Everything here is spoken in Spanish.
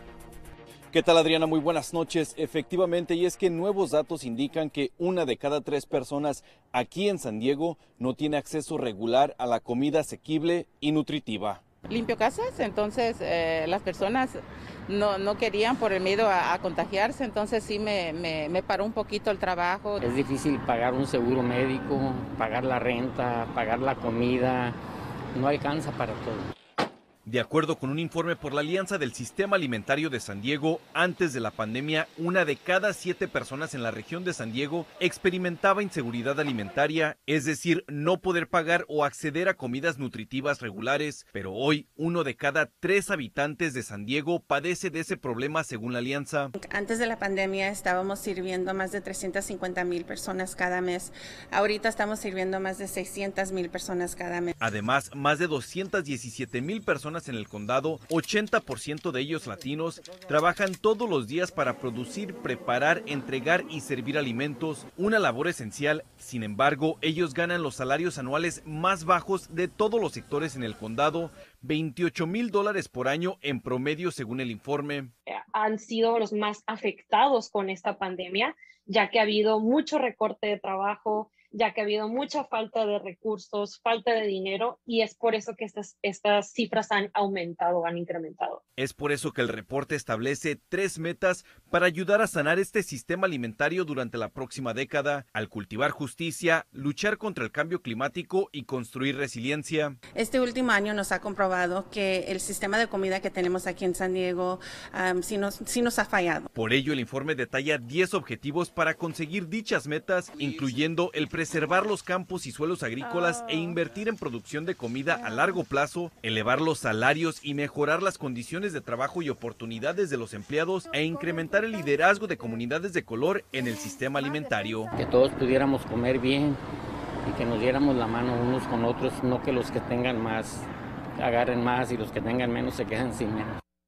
¿Qué tal Adriana? Muy buenas noches. Efectivamente, y es que nuevos datos indican que una de cada tres personas aquí en San Diego no tiene acceso regular a la comida asequible y nutritiva. Limpio casas, entonces eh, las personas no, no, querían por el miedo a, contagiarse, entonces sí me, me, me paró un poquito el trabajo. Es difícil pagar un seguro médico, pagar la renta, pagar la comida, no alcanza para todo. De acuerdo con un informe por la Alianza del Sistema Alimentario de San Diego, antes de la pandemia, una de cada siete personas en la región de San Diego experimentaba inseguridad alimentaria, es decir, no poder pagar o acceder a comidas nutritivas regulares, pero hoy uno de cada tres habitantes de San Diego padece de ese problema según la Alianza. Antes de la pandemia estábamos sirviendo a más de 350 mil personas cada mes, ahorita estamos sirviendo a más de 600 mil personas cada mes. Además, más de 217 mil personas en el condado, 80% de ellos latinos, trabajan todos los días para producir, preparar, entregar y servir alimentos, una labor esencial. Sin embargo, ellos ganan los salarios anuales más bajos de todos los sectores en el condado, 28 mil dólares por año en promedio según el informe. Han sido los más afectados con esta pandemia, ya que ha habido mucho recorte de trabajo, ya que ha habido mucha falta de recursos, falta de dinero y es por eso que estas, estas cifras han aumentado, han incrementado. Es por eso que el reporte establece tres metas para ayudar a sanar este sistema alimentario durante la próxima década, al cultivar justicia, luchar contra el cambio climático y construir resiliencia. Este último año nos ha comprobado que el sistema de comida que tenemos aquí en San Diego um, sí, nos, sí nos ha fallado. Por ello, el informe detalla 10 objetivos para conseguir dichas metas, incluyendo el presupuesto preservar los campos y suelos agrícolas e invertir en producción de comida a largo plazo, elevar los salarios y mejorar las condiciones de trabajo y oportunidades de los empleados e incrementar el liderazgo de comunidades de color en el sistema alimentario. Que todos pudiéramos comer bien y que nos diéramos la mano unos con otros, no que los que tengan más agarren más y los que tengan menos se queden sin menos.